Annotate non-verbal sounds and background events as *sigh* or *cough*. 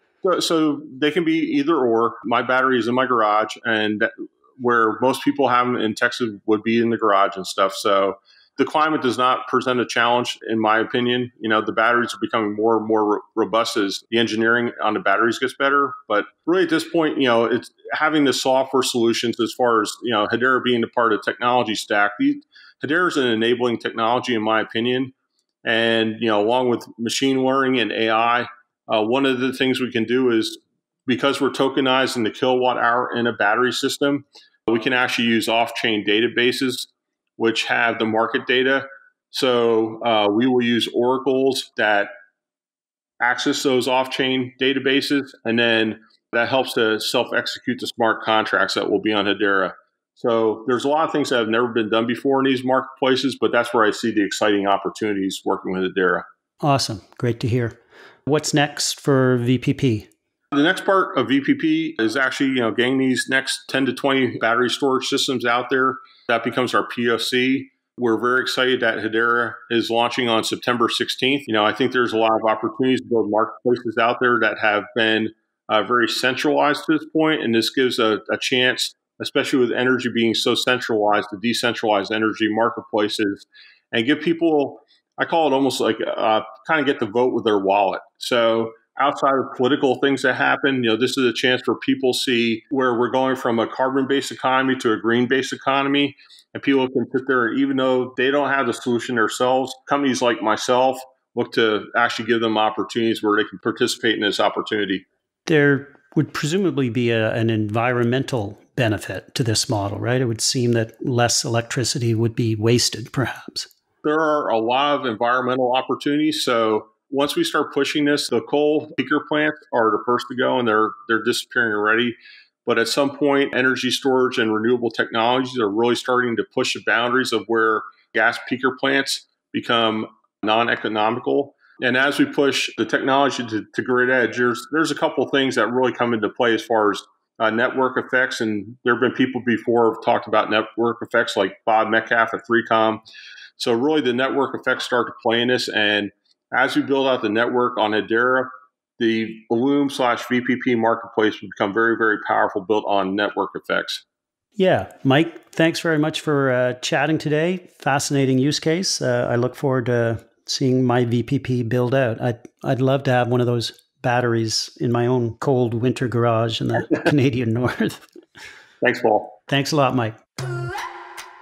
So, so they can be either or. My battery is in my garage, and where most people have them in Texas would be in the garage and stuff. So the climate does not present a challenge, in my opinion. You know, the batteries are becoming more and more robust as the engineering on the batteries gets better. But really, at this point, you know, it's having the software solutions as far as you know, Hedera being a part of the technology stack. The, Hedera is an enabling technology, in my opinion, and you know, along with machine learning and AI, uh, one of the things we can do is because we're tokenizing the kilowatt hour in a battery system, we can actually use off-chain databases which have the market data. So uh, we will use oracles that access those off chain databases, and then that helps to self execute the smart contracts that will be on Hedera. So there's a lot of things that have never been done before in these marketplaces, but that's where I see the exciting opportunities working with Hedera. Awesome. Great to hear. What's next for VPP? The next part of VPP is actually, you know, getting these next 10 to 20 battery storage systems out there. That becomes our POC. We're very excited that Hedera is launching on September 16th. You know, I think there's a lot of opportunities to build marketplaces out there that have been uh, very centralized to this point, and this gives a, a chance, especially with energy being so centralized, to decentralize energy marketplaces and give people, I call it almost like uh, kind of get the vote with their wallet. So outside of political things that happen, you know, this is a chance for people to see where we're going from a carbon-based economy to a green-based economy, and people can sit there, even though they don't have the solution themselves, companies like myself look to actually give them opportunities where they can participate in this opportunity. There would presumably be a, an environmental benefit to this model, right? It would seem that less electricity would be wasted, perhaps. There are a lot of environmental opportunities. So once we start pushing this, the coal peaker plants are the first to go, and they're they're disappearing already. But at some point, energy storage and renewable technologies are really starting to push the boundaries of where gas peaker plants become non-economical. And as we push the technology to, to grid edge, there's there's a couple things that really come into play as far as uh, network effects. And there have been people before have talked about network effects, like Bob Metcalfe at 3Com. So really, the network effects start to play in this, and as we build out the network on Hedera, the Bloom slash VPP marketplace will become very, very powerful, built on network effects. Yeah, Mike, thanks very much for uh, chatting today. Fascinating use case. Uh, I look forward to seeing my VPP build out. I'd, I'd love to have one of those batteries in my own cold winter garage in the *laughs* Canadian North. Thanks, Paul. Thanks a lot, Mike.